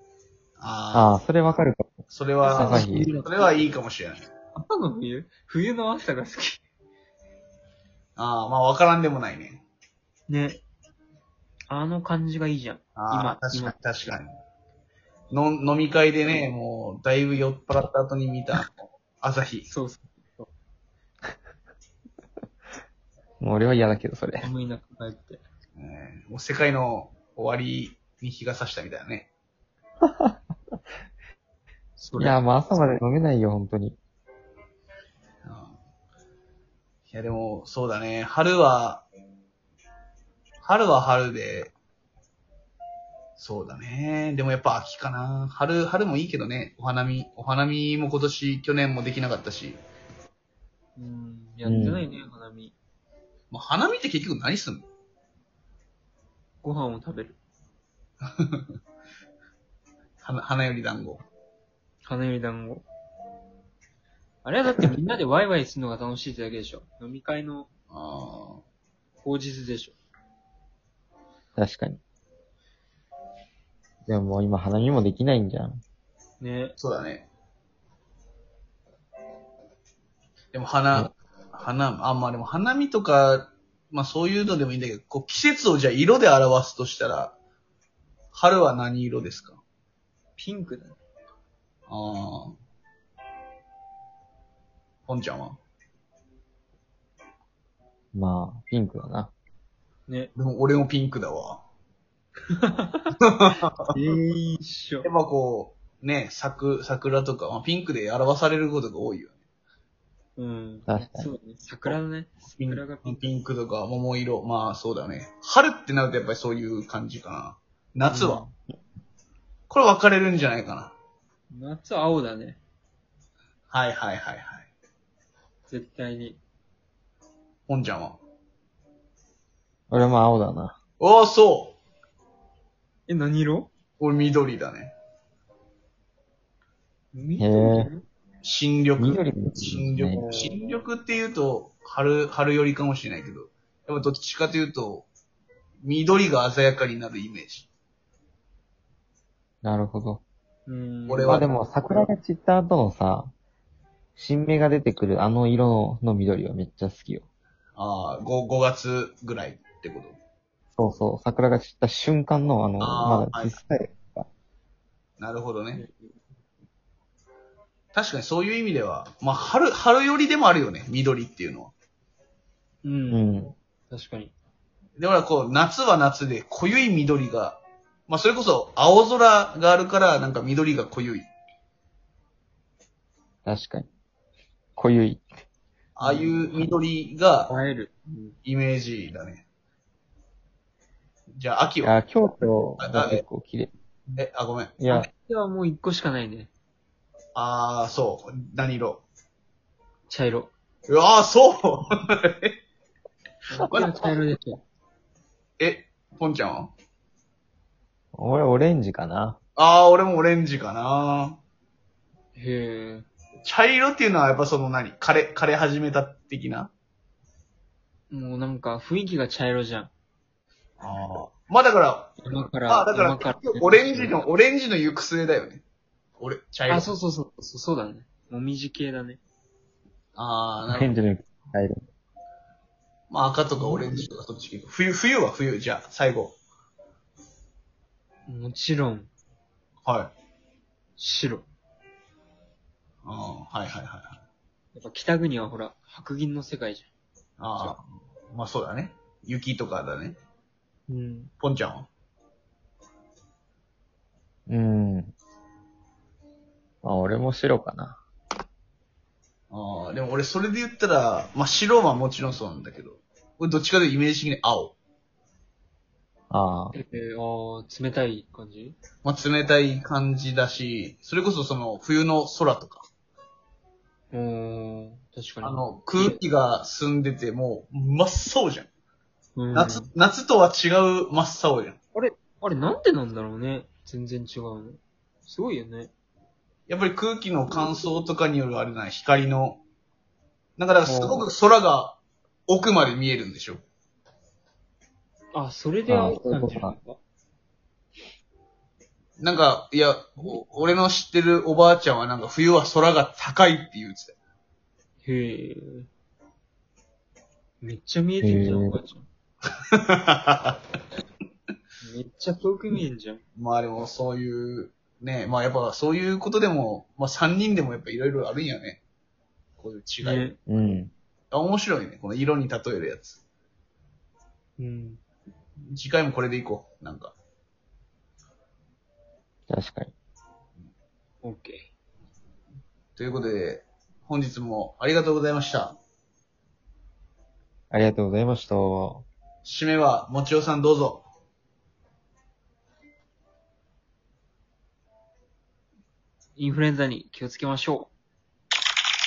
ああ、ああ、それわかるかも。それ朝がは、いいそれはいいかもしれない。朝の冬冬の朝が好き。ああ、まあわからんでもないね。ね。あの感じがいいじゃん。ああ、確今かに、確かに。の、飲み会でね、もう、だいぶ酔っ払った後に見た、朝日。そうそう。もう俺は嫌だけど、それ。寒い中帰って。えーもう世界の終わりに日が差したみたいなね。そいれや、もう朝まで飲めないよ、本当に。ああいや、でも、そうだね。春は、春は春で、そうだね。でもやっぱ秋かな。春、春もいいけどね。お花見、お花見も今年、去年もできなかったし。うん、やってないね、花見。もう花見って結局何すんのご飯を食べる。花花より団子。花より団子。あれはだってみんなでワイワイするのが楽しいってだけでしょ。飲み会のあ口実でしょ。確かに。でももう今花見もできないんじゃん。ねあ、。そうだね。でも花、花、あ、まあでも花見とか、まあそういうのでもいいんだけど、こう季節をじゃあ色で表すとしたら、春は何色ですかピンクだね。ああ。本ちゃんはまあ、ピンクだな。ね。でも俺もピンクだわ。えー、一緒や。っぱこう、ね、桜、桜とか、まあ、ピンクで表されることが多いよね。うん。確かにそうだね。桜だね。ピン桜がピンク。ピンクとか桃色。まあそうだね。春ってなるとやっぱりそういう感じかな。夏は、これ分かれるんじゃないかな。うん夏は青だね。はいはいはいはい。絶対に。本ちゃんは。俺も青だな。ああ、そうえ、何色俺緑だね。緑新緑。緑もいいね新緑。新緑って言うと、春、春よりかもしれないけど、やっぱどっちかというと、緑が鮮やかになるイメージ。なるほど。うん。俺まあはでも桜が散った後のさ、新芽が出てくるあの色の緑はめっちゃ好きよ。ああ、5、5月ぐらいってこと。そうそう、桜が散った瞬間のあの、あーまだ小さい。なるほどね。うん確かにそういう意味では、まあ春、春よりでもあるよね、緑っていうのは。うう。んん。確かに。で、ほら、こう、夏は夏で濃ゆい緑が、まあそれこそ青空があるから、なんか緑が濃ゆい。確かに。濃ゆい。ああいう緑が映える。うんイメージだね。じゃあ秋は、あ、京都が結構綺麗。え、あ、ごめん。いや、ではもう一個しかないね。ああ、そう。何色 茶色。うわあ、そう これは茶色でしょ。え、ポンちゃんは俺オレンジかな。ああ、俺もオレンジかな。へえ。茶色っていうのはやっぱその何枯れ、枯れ始めた的なもうなんか雰囲気が茶色じゃん。ああ。まあだから、山から。まあだか山からら、オレンジの、オレンジの行く末だよね。俺、茶色。あ、そうそうそう。そうそうだね。もみじ系だね。ああ、オなレるンジの茶色。まあ赤とかオレンジとかそっち系。冬、冬は冬、じゃあ、最後。もちろん、はい。白。ああ、はいはいはいはい。やっぱ北国はほら、白銀の世界じああ、まあそうだね。雪とかだね。ゃん。うん。ポンちゃんはうん。まあ、俺も白かな。ああ、でも俺それで言ったら、まあ白はもちろんそうなんだけど、俺どっちかというとイメージ的に青。ああ。えー、あー冷たい感じまあ冷たい感じだし、それこそその冬の空とか、おー、確かあに。の空気が澄んでてもう真っ青じゃん。うん、夏、夏とは違う真っ青じゃん。あれなんでなんだろうね。全然違うの。すごいよね。やっぱり空気の乾燥とかによるあれな、光の、なんかだからすごく空が奥まで見えるんでしょ。あ、それで青くなんじゃあーそういなういか。なんか、いや、お俺の知ってるおばあちゃんはなんか冬は空が高いって言うてたよ。へえ。めっちゃ見えてんじゃへーん、おばあちゃん。めっちゃ遠く見えんじゃん。まあでもそういう、ね、まあやっぱそういうことでも、まあ3人でもやっぱいろいろあるんやね。こういう違い。ね。うん。あ、面白いね。この色に例えるやつ。うん。次回もこれでいこう。なんか。確かに。オッケということで、本日もありがとうございました。ありがとうございました。締めは、もちおさんどうぞ。ー。インフルエンザに気をつけましょう。